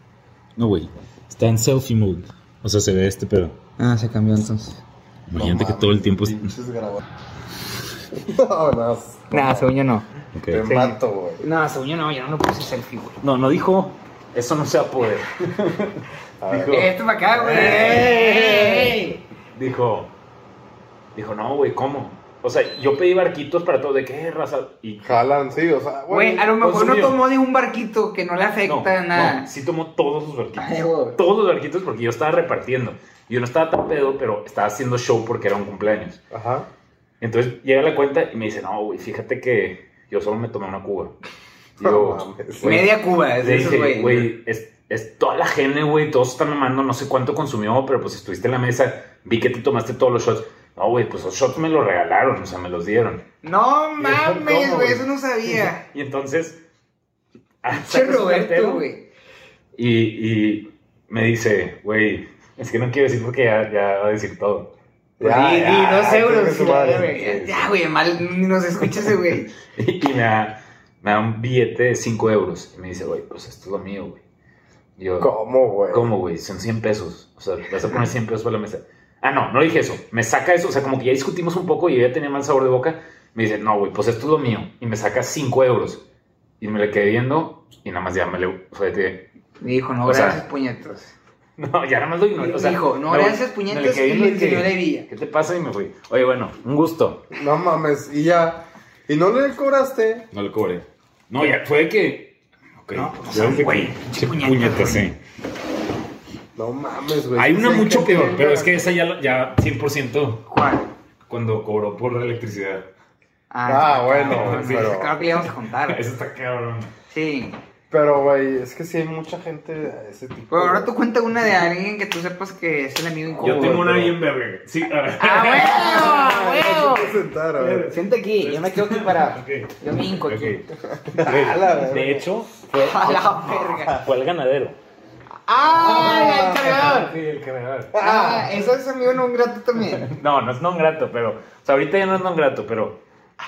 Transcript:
No, güey. Está en selfie mode. O sea, se ve este pedo. Ah, se cambió entonces. Imagínate No que mames, todo el tiempo. es- pinches grabado. No, no. Nada, según yo no. Ok. Te Sí. mato, güey. No, según yo no, yo no lo puse selfie, güey. No, no dijo. Eso no se va a poder. A ver. Dijo- Esto para acá, güey. ¡Ey! Dijo. Dijo, no, güey, ¿cómo? O sea, yo pedí barquitos para todo. ¿De qué raza? Y. Jalan, sí, o sea, Güey, a lo mejor no Consumió. tomó de un barquito que no le No, afecta nada. no, sí tomó todos sus barquitos. Ay, güey. Todos los barquitos porque yo estaba repartiendo. Yo no estaba tan pedo, pero estaba haciendo show porque era un cumpleaños. Ajá. Entonces llega la cuenta y me dice, no, güey, fíjate que yo solo me tomé una cuba. Y yo, No mames. güey, Media Cuba, es le eso, dije, güey. güey, es, es toda la gene, güey, todos están mamando, no sé cuánto consumió, pero pues estuviste en la mesa, vi que te tomaste todos los shots. No, güey, pues los shots me los regalaron, o sea, me los dieron. No ¿Cómo, mames, güey? güey, eso no sabía. Y entonces... ah, Che, saca su cartera Roberto, güey. Y, y me dice, güey, es que no quiero decir porque ya, ya va a decir todo. Pues Di- di dos euros. chingue su y la madre. verga. Ya, güey, mal ni nos escucha ese güey. Y me da, me da un billete de 5 euros. Y me dice, güey, pues esto es lo mío, güey. Y Yo, ¿Cómo, güey? ¿Cómo, güey? Son 100 pesos. O sea, vas a poner 100 pesos para la mesa. Ah, no, no dije eso. Me saca eso. O sea, como que ya discutimos un poco y yo ya tenía mal sabor de boca. Me dice, no, güey, pues esto es lo mío. Y me saca 5 euros. Y me le quedé viendo y nada más ya me le... O sea, te- Me dijo, no, O sea, gracias, puñetos. no, ya nada más lo ignoré. O sea, dijo, no, me- gracias, me puñetos, le quedé y viendo le enseñó que, la hebilla. ¿Qué te pasa? Y me fui. Oye, bueno, un gusto. No mames, y ya. Y no le cobraste. No le cobré. No, ya fue de que... Ok. No, pues, Ya son, fue güey, que- pinche Qué puñetas, puñetas, Pues, güey. sí. No mames, güey. Hay Sí, una sé mucho gente peor, bien pero es que cagante. esa ya, lo- ya 100% ¿Cuál? cuando cobró por la electricidad. Ah, sí, bueno, claro, sí, pero- Claro que le íbamos a contar. Eso está cabrón. Sí. Pero, güey, es que sí hay mucha gente de ese tipo. Pero ahora güey. tú cuenta una de alguien que tú sepas que es el amigo incómodo. Yo tengo una pero- bien verga. Sí, a ver. ¡Ah, No huevo! te puedes sentar, a ver. Siente aquí, yo me quedo aquí parado. Ok. Yo me hinco Ok. aquí. Güey, A la verga. De hecho, fue, A la verga. fue el ganadero. ¡Ah, el cargador! Sí, el ganador. Ah, eso es amigo no grato también. No, no es non grato, pero. O sea, ahorita ya no es non grato, pero.